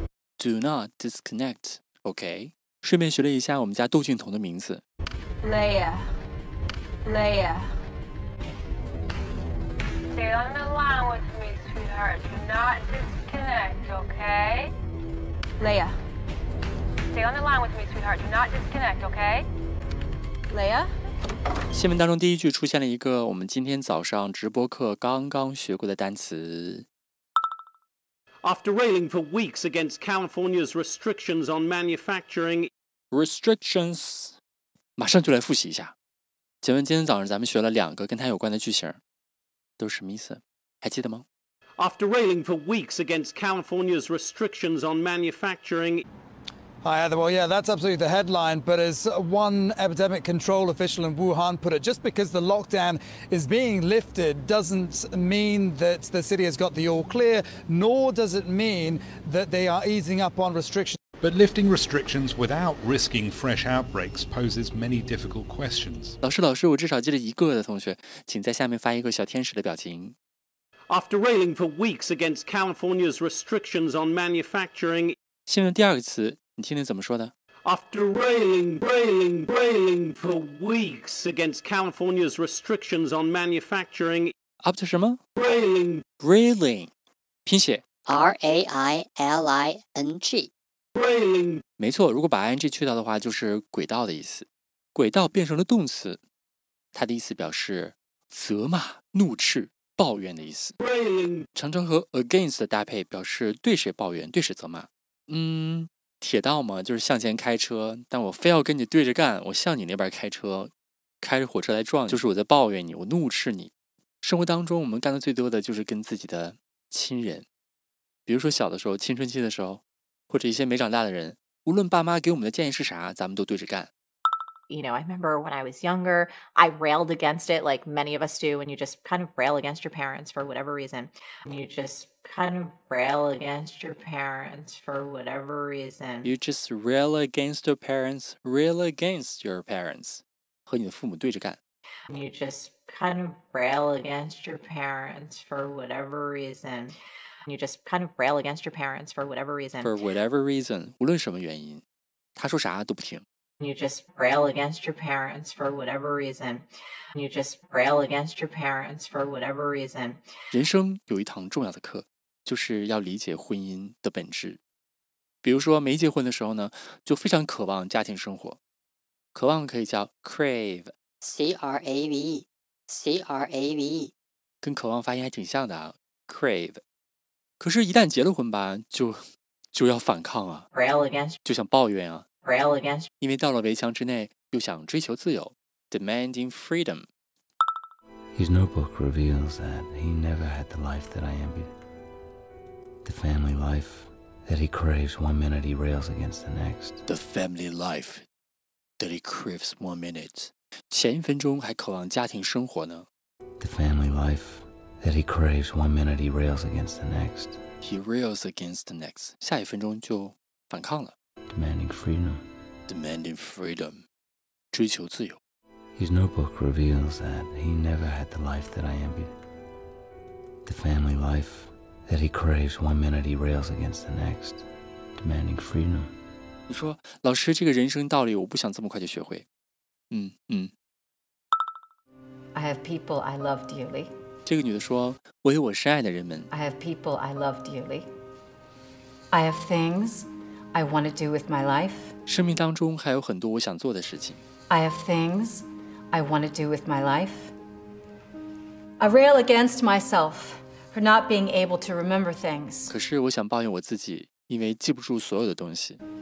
Do not disconnect。OK，顺便学了一下我们家窦靖童的名字。 Leia. Leia. Stay on the line with me, sweetheart. Do not disconnect, okay? Leia. Stay on the line with me, sweetheart. Do not disconnect, okay? Leia? 新闻当中第一句出现了一个我们今天早上直播课刚刚学过的单词 After railing for weeks against California's restrictions on manufacturing, restrictions，马上就来复习一下。请问今天早上咱们学了两个跟它有关的句型，都是什么意思？还记得吗？ after railing for weeks against California's restrictions on manufacturing, Hi, Heather. Well, yeah, that's absolutely the headline. But as one epidemic control official in Wuhan put it, just because the lockdown is being lifted doesn't mean that the city has got the all clear, nor does it mean that they are easing up on restrictions. But lifting restrictions without risking fresh outbreaks poses many difficult questions. 老师，老师，我至少记得一个的同学，请在下面发一个小天使的表情。 after railing for weeks against California's restrictions on manufacturing, 新闻的第二个词，你听听怎么说的？ after railing, railing, railing for weeks against California's restrictions on manufacturing, after 什么 railing, railing，拼写 R A I L I N G。 railing, 没错，如果把 ing 去掉的话，就是轨道的意思。轨道变成了动词，它的意思表示责骂、怒斥、抱怨的意思， railing, 常常和 against 的搭配，表示对谁抱怨、对谁责骂。嗯，铁道嘛，就是向前开车，但我非要跟你对着干，我向你那边开车，开着火车来撞你，就是我在抱怨你，我怒斥你。生活当中，我们干的最多的就是跟自己的亲人，比如说小的时候、青春期的时候，或者一些没长大的人，无论爸妈给我们的建议是啥，咱们都对着干。 you know, I remember when I was younger, I railed against it like many of us do when you just kind of rail against your parents for whatever reason. You just kind of rail against your parents for whatever reason. You just rail against your parents, rail against your parents，和你的父母对着干。 You just kind of rail against your parents for whatever reason. You just kind of rail against your parents for whatever reason. For whatever reason，无论什么原因，他说啥都不听。 You just rail against your parents for whatever reason. You just rail against your parents for whatever reason. 人生有一堂重要的课，就是要理解婚姻的本质。比如说，没结婚的时候呢，就非常渴望家庭生活，渴望可以叫 crave， C R A V E C R A V E 跟渴望发音还挺像的啊，crave。可是，一旦结了婚吧，就就要反抗啊， Rail against, 就想抱怨啊， rail against, 因为到了围墙之内，又想追求自由，demanding freedom。 His notebook reveals that he never had the life that I envied. The family life that he craves one minute he rails against the next. The family life that he craves one minute。前一分钟还渴望家庭生活呢 The family life that he craves one minute he rails against the next. ，he rails against the next。下一分钟就反抗了 Demanding freedom. ，demanding freedom，追求自由。 His notebook reveals that he never had the life that I envied. The family life that he craves one minute he rails against the next. Demanding freedom. 你说，老师，这个人生道理我不想这么快就学会。嗯嗯， I have people I love dearly. 这个女的说，我有我深爱的人们， I have people I love dearly. I have things I want to do with my life. 生命当中还有很多我想做的事情。 I have things I want to do with my life. I rail against myself for not being able to remember things. 可是我想抱怨我自己，因为记不住所有的东西。